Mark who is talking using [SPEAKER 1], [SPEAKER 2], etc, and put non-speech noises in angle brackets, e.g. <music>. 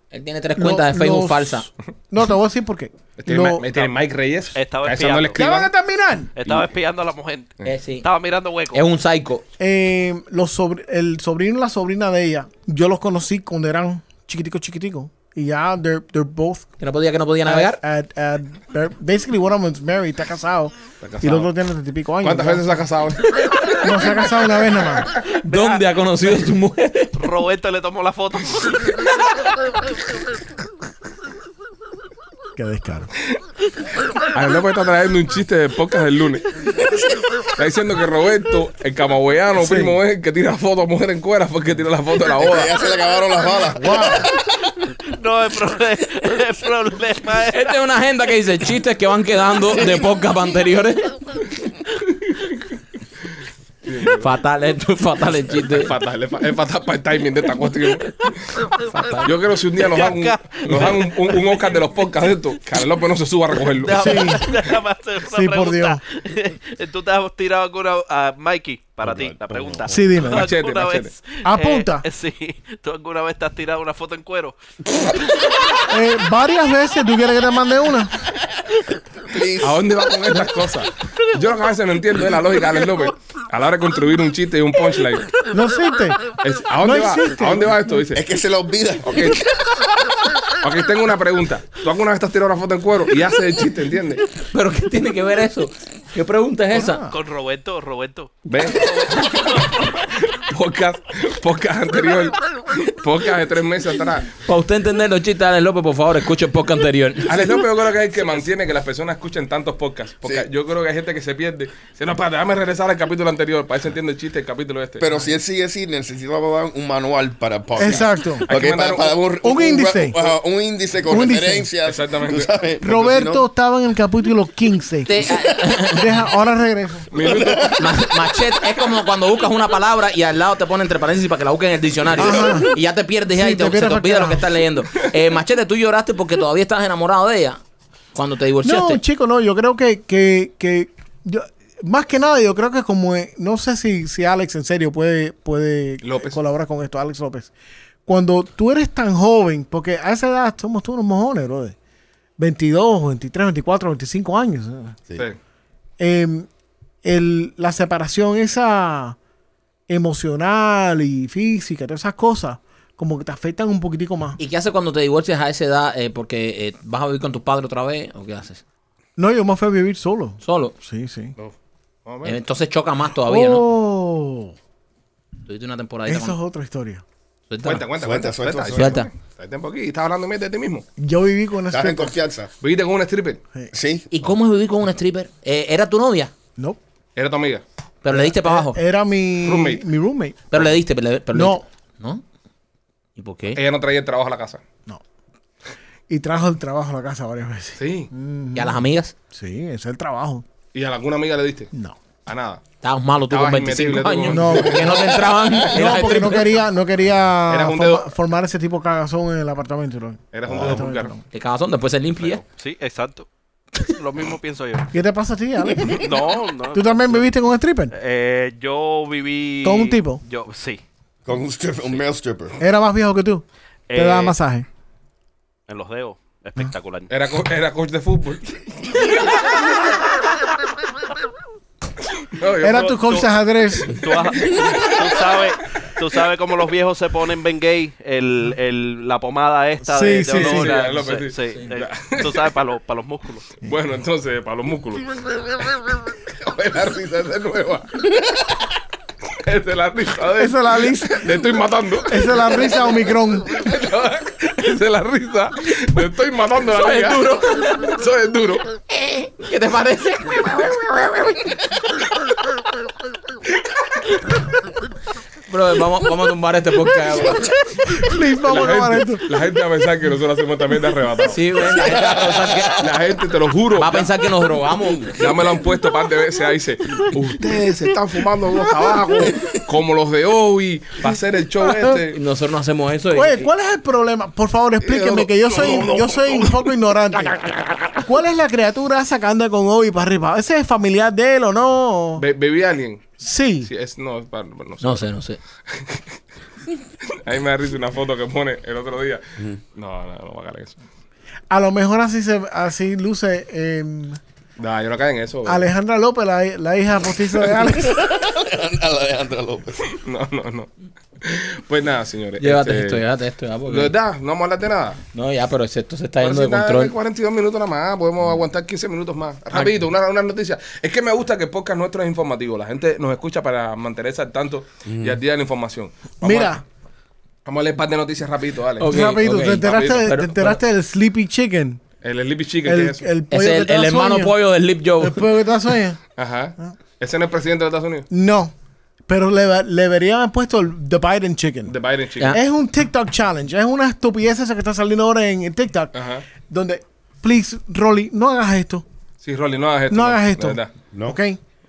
[SPEAKER 1] Él tiene tres cuentas de
[SPEAKER 2] lo-
[SPEAKER 1] Facebook
[SPEAKER 2] los-
[SPEAKER 1] falsas.
[SPEAKER 2] No, te voy a
[SPEAKER 3] <laughs>
[SPEAKER 2] decir por qué.
[SPEAKER 3] Tiene,
[SPEAKER 2] Lo-
[SPEAKER 3] Ma- tiene Mike Reyes.
[SPEAKER 4] Estaba
[SPEAKER 3] Está echando el
[SPEAKER 2] ¿Ya
[SPEAKER 4] espiando.
[SPEAKER 2] van a
[SPEAKER 3] escriban.
[SPEAKER 2] terminar?
[SPEAKER 4] Estaba espiando a la mujer.
[SPEAKER 1] Eh, sí.
[SPEAKER 4] Estaba mirando huecos.
[SPEAKER 1] Es un psycho.
[SPEAKER 2] Eh, los sobr- el sobrino y la sobrina de ella, yo los conocí cuando eran chiquiticos, chiquiticos. Y ya, they're, they're both.
[SPEAKER 1] Que no podía, que no
[SPEAKER 3] Ah,
[SPEAKER 1] podía navegar.
[SPEAKER 2] At, at- at- basically, one of them is married, está casado.
[SPEAKER 3] Está
[SPEAKER 2] Y el
[SPEAKER 3] casado.
[SPEAKER 2] otro tiene treinta y pico años.
[SPEAKER 3] ¿Cuántas
[SPEAKER 2] ya.
[SPEAKER 3] veces se ha <laughs> casado?
[SPEAKER 2] No, se ha casado una vez nada más.
[SPEAKER 1] ¿Dónde ha conocido a su mujer?
[SPEAKER 4] Roberto le tomó la foto.
[SPEAKER 2] Qué descaro.
[SPEAKER 3] A López Ah, pues, está trayendo un chiste de podcast del lunes. Está diciendo que Roberto, el camagüeyano, primo, es el que tira fotos a mujer en cuera porque tira la foto de la boda.
[SPEAKER 5] Ya se le acabaron las
[SPEAKER 2] <laughs>
[SPEAKER 5] balas.
[SPEAKER 4] No, el, pro- el problema es.
[SPEAKER 1] Esta es una agenda que dice chistes que van quedando de podcast anteriores. fatal, esto es fatal el chiste.
[SPEAKER 3] <laughs> Es fatal, es fa- es fatal para el timing de esta cuestión. <laughs> Yo creo que si un día nos dan un, nos dan un, un- un Oscar de los podcasts de esto, que Ale López no se suba a recogerlo.
[SPEAKER 4] Déjame, déjame hacer una
[SPEAKER 2] Este Sí, por
[SPEAKER 4] pregunta. ¿Tú te has tirado alguna a Mikey para ti? La pregunta.
[SPEAKER 2] Sí, dime.
[SPEAKER 4] ¿Tú
[SPEAKER 3] Machete,
[SPEAKER 4] alguna
[SPEAKER 3] machete.
[SPEAKER 4] vez,
[SPEAKER 2] Apunta.
[SPEAKER 4] eh, sí. ¿Tú alguna vez te has tirado una foto en cuero?
[SPEAKER 2] Eh, varias veces, ¿tú quieres que te mande una?
[SPEAKER 5] Please.
[SPEAKER 3] ¿A dónde va con estas cosas? Yo lo que a veces no entiendo es la lógica de Alex López a la hora de construir un chiste y un punchline.
[SPEAKER 2] ¿No existe?
[SPEAKER 3] Es- ¿A dónde
[SPEAKER 2] No
[SPEAKER 3] va?
[SPEAKER 2] existe.
[SPEAKER 3] ¿A dónde va esto? Dice.
[SPEAKER 5] Es que se le olvida.
[SPEAKER 3] Ok. <laughs> Ok, tengo una pregunta. ¿Tú alguna vez te has tirado una foto en cuero y haces el chiste, entiendes?
[SPEAKER 1] ¿Pero qué tiene que ver eso? ¿Qué pregunta es
[SPEAKER 2] Ah.
[SPEAKER 1] esa?
[SPEAKER 4] Con Roberto, Roberto.
[SPEAKER 3] ¿Ves? <laughs> Podcast, podcast anterior. Podcast de tres meses atrás.
[SPEAKER 1] Para usted entender los chistes de Alex López, por favor, escuche el podcast anterior.
[SPEAKER 3] Alex López, yo creo que es el que mantiene que las personas escuchen tantos podcasts. Porque
[SPEAKER 5] Sí.
[SPEAKER 3] yo creo que hay gente que se pierde. Dice, no, espérate, déjame regresar al capítulo anterior. Para eso entiendo el chiste del capítulo este.
[SPEAKER 5] Pero si él sigue así, necesitamos un manual para el podcast.
[SPEAKER 2] Exacto.
[SPEAKER 3] Hay que
[SPEAKER 5] Ok,
[SPEAKER 3] mandar
[SPEAKER 5] para, para
[SPEAKER 3] un-
[SPEAKER 5] un,
[SPEAKER 2] un índice.
[SPEAKER 5] ajá, Un, índice con
[SPEAKER 2] Un índice.
[SPEAKER 5] referencias.
[SPEAKER 3] Exactamente.
[SPEAKER 5] tú sabes, porque si
[SPEAKER 2] Roberto
[SPEAKER 5] no-
[SPEAKER 2] estaba en el capítulo 15.
[SPEAKER 1] Te-
[SPEAKER 2] Deja, ahora regreso.
[SPEAKER 5] <laughs>
[SPEAKER 3] Minuto-
[SPEAKER 1] Ma- Machete es como cuando buscas una palabra y al lado te pone entre paréntesis para que la busques en el diccionario.
[SPEAKER 2] Ajá.
[SPEAKER 1] Y ya te pierdes
[SPEAKER 2] Sí,
[SPEAKER 1] ahí y te,
[SPEAKER 2] te
[SPEAKER 1] se
[SPEAKER 2] pierdes
[SPEAKER 1] te
[SPEAKER 2] para
[SPEAKER 1] olvida lo
[SPEAKER 2] carajo.
[SPEAKER 1] que estás leyendo. Eh, machete, tú lloraste porque todavía estabas enamorado de ella cuando te divorciaste.
[SPEAKER 2] No, chico, no. Yo creo que, que, que yo, más que nada, yo creo que como, eh, no sé si, si Alex en serio puede, puede
[SPEAKER 3] López.
[SPEAKER 2] colaborar con esto, Alex López. Cuando tú eres tan joven, porque a esa edad somos todos unos mojones, brother. 22, 23, 24, 25 años. eh.
[SPEAKER 5] Sí.
[SPEAKER 3] Sí.
[SPEAKER 2] Eh, el- la separación esa emocional y física, todas esas cosas, como que te afectan un poquitico más.
[SPEAKER 1] ¿Y qué haces cuando te divorcias a esa edad? eh, porque eh, vas a vivir con tus padres otra vez. ¿O qué haces?
[SPEAKER 2] No, yo me fui a vivir solo.
[SPEAKER 1] Solo.
[SPEAKER 2] Sí, sí.
[SPEAKER 3] No. Vamos a
[SPEAKER 1] Eh,
[SPEAKER 3] ver.
[SPEAKER 1] Entonces choca más todavía, ¿no?
[SPEAKER 2] Oh,
[SPEAKER 1] Tuviste una temporadita.
[SPEAKER 2] Esa es otra historia.
[SPEAKER 1] con- Suéltala.
[SPEAKER 3] Cuenta, cuenta, cuenta.
[SPEAKER 5] Suelta, suelta,
[SPEAKER 1] suelta.
[SPEAKER 3] Suelta un poquito. Estás hablando mierda de ti mismo.
[SPEAKER 2] Yo viví con una
[SPEAKER 5] ¿Estás en
[SPEAKER 2] stripper.
[SPEAKER 5] confianza?
[SPEAKER 3] Viviste con un stripper.
[SPEAKER 5] Sí.
[SPEAKER 1] ¿Y cómo es vivir con una stripper? Eh, ¿Era tu novia?
[SPEAKER 2] No.
[SPEAKER 3] Era tu amiga.
[SPEAKER 1] Pero le diste para abajo.
[SPEAKER 2] Era mi
[SPEAKER 3] Roommate.
[SPEAKER 2] mi roommate.
[SPEAKER 1] Pero le diste, pero le, pero le
[SPEAKER 2] No.
[SPEAKER 1] diste. ¿No? ¿Y por qué?
[SPEAKER 3] Ella no traía el trabajo a la casa.
[SPEAKER 2] No. Y trajo el trabajo a la casa varias veces.
[SPEAKER 3] Sí.
[SPEAKER 1] ¿Y a las amigas?
[SPEAKER 2] Sí, ese es el trabajo.
[SPEAKER 3] ¿Y a alguna amiga le diste?
[SPEAKER 2] No.
[SPEAKER 3] A nada.
[SPEAKER 1] Estabas Ah, malo tú con
[SPEAKER 3] Estabas
[SPEAKER 1] 25
[SPEAKER 3] inmetible tú.
[SPEAKER 1] años. <laughs>
[SPEAKER 2] No,
[SPEAKER 1] porque no te entraban. en
[SPEAKER 2] No,
[SPEAKER 1] las
[SPEAKER 2] porque no
[SPEAKER 1] stripper.
[SPEAKER 2] quería, no quería
[SPEAKER 3] Eras un
[SPEAKER 2] forma-
[SPEAKER 3] dedo-
[SPEAKER 2] formar ese tipo de cagazón en el apartamento. ¿no?
[SPEAKER 3] Era un dedo pulgar.
[SPEAKER 1] Que cagazón, después se limpia.
[SPEAKER 4] Sí, exacto. Lo mismo pienso yo.
[SPEAKER 2] ¿Qué te pasa a ti, Alex?
[SPEAKER 4] No, no.
[SPEAKER 2] ¿Tú también viviste con stripper?
[SPEAKER 4] Eh, yo viví.
[SPEAKER 2] ¿Con un tipo?
[SPEAKER 4] Yo, sí.
[SPEAKER 5] Con un, stripper, un male stripper.
[SPEAKER 2] Era más viejo que tú. Te
[SPEAKER 4] Eh,
[SPEAKER 2] daba masaje.
[SPEAKER 4] En los dedos. Espectacular.
[SPEAKER 3] Era, co- era coach de fútbol. No, yo-
[SPEAKER 2] <laughs> Era
[SPEAKER 4] pero
[SPEAKER 2] tu coach
[SPEAKER 4] tú-
[SPEAKER 2] de ajedrez.
[SPEAKER 4] Tú, has- tú sabes, tú sabes cómo los viejos se ponen Bengay, el, el, la pomada esta de,
[SPEAKER 2] Sí,
[SPEAKER 4] de
[SPEAKER 2] sí, sí,
[SPEAKER 4] olor,
[SPEAKER 3] sí,
[SPEAKER 4] la-
[SPEAKER 3] ya, López,
[SPEAKER 4] sí,
[SPEAKER 3] sí.
[SPEAKER 4] sí,
[SPEAKER 3] Sí.
[SPEAKER 4] eh, tú sabes, para los, para los músculos.
[SPEAKER 3] Bueno, entonces, para los músculos. Oye, la risa esa es
[SPEAKER 2] <laughs>
[SPEAKER 3] nueva. Esa es la risa de...
[SPEAKER 2] Esa es la risa.
[SPEAKER 3] Te estoy matando.
[SPEAKER 2] Esa es la risa Omicron.
[SPEAKER 3] <laughs> Esa es la risa. Te estoy matando la
[SPEAKER 1] Eso es
[SPEAKER 3] risa.
[SPEAKER 1] duro.
[SPEAKER 3] Eso es duro.
[SPEAKER 1] ¿Qué te parece? Bro, vamos, vamos a tumbar este podcast. bro.
[SPEAKER 2] Please, vamos a
[SPEAKER 3] La
[SPEAKER 2] acabar esto.
[SPEAKER 3] gente, la gente va a pensar que nosotros hacemos también de arrebatado.
[SPEAKER 1] Sí, ven, la gente va a pensar
[SPEAKER 3] La gente, te lo juro.
[SPEAKER 1] que, va a pensar que nos robamos.
[SPEAKER 3] Ya me lo han puesto par de veces ahí. Dice, ustedes se están fumando
[SPEAKER 5] <laughs>
[SPEAKER 3] unos tabacos como los de Obi para hacer el show
[SPEAKER 1] Y
[SPEAKER 3] este.
[SPEAKER 1] nosotros no hacemos eso. y-
[SPEAKER 3] Pues,
[SPEAKER 2] Oye, ¿cuál es el problema? Por favor, explíqueme, que yo soy, yo soy un poco ignorante. ¿Cuál es la criatura esa que anda con Obi para arriba? ¿Ese es familiar de él o no?
[SPEAKER 3] Be- ¿Bebí alguien?
[SPEAKER 2] Sí.
[SPEAKER 3] Sí, es, no, es para- no sé.
[SPEAKER 1] No sé, no sé.
[SPEAKER 3] Ahí me da risa una foto que pone el otro día. No, no, no va a caer en eso.
[SPEAKER 2] A lo mejor así se así luce em,
[SPEAKER 3] No, yo no caí en eso. bro.
[SPEAKER 2] Alejandra López, la, la hija postiza de Alex.
[SPEAKER 5] Alejandra López.
[SPEAKER 3] No, no, no. Pues nada, señores.
[SPEAKER 1] Llévate
[SPEAKER 3] este,
[SPEAKER 1] esto, llévate esto. Ya, porque-
[SPEAKER 3] ¿De verdad? No vamos a hablar de nada.
[SPEAKER 1] No, ya, pero esto se está
[SPEAKER 3] Ahora
[SPEAKER 1] yendo
[SPEAKER 3] sí,
[SPEAKER 1] de
[SPEAKER 3] nada,
[SPEAKER 1] control. Ah.
[SPEAKER 3] 42 minutos nada más, podemos aguantar 15 minutos más. Rapidito, una, una noticia. Es que me gusta que el podcast nuestro es informativo. La gente nos escucha para mantenerse al tanto y al día de la información. Vamos
[SPEAKER 2] Mira,
[SPEAKER 3] a- vamos a leer un par de noticias rapidito, dale.
[SPEAKER 1] Ok,
[SPEAKER 2] rapidito,
[SPEAKER 1] ok,
[SPEAKER 2] ¿te enteraste,
[SPEAKER 3] rapidito,
[SPEAKER 2] de-
[SPEAKER 1] pero-
[SPEAKER 2] te enteraste del Sleepy Chicken?
[SPEAKER 3] El Sleepy Chicken, ¿qué
[SPEAKER 2] El,
[SPEAKER 3] es eso?
[SPEAKER 2] el pollo
[SPEAKER 1] Es
[SPEAKER 2] que
[SPEAKER 1] el,
[SPEAKER 2] te da
[SPEAKER 1] el hermano
[SPEAKER 2] sueño.
[SPEAKER 1] pollo del Lip Joe.
[SPEAKER 2] ¿El pollo que te da sueño? Ah.
[SPEAKER 3] Ajá. ¿Ese no es presidente de Estados Unidos?
[SPEAKER 2] No. Pero le, le deberían haber puesto el The Biden Chicken.
[SPEAKER 3] De Biden Chicken.
[SPEAKER 1] Ya.
[SPEAKER 2] Es un TikTok challenge. Es una estupidez esa que está saliendo ahora en, en TikTok.
[SPEAKER 3] Ajá.
[SPEAKER 2] Donde, please, Rolly, no hagas esto.
[SPEAKER 3] Sí, Rolly, no hagas esto.
[SPEAKER 2] No hagas
[SPEAKER 3] de
[SPEAKER 2] esto.
[SPEAKER 3] verdad.
[SPEAKER 5] No.
[SPEAKER 2] ¿Ok?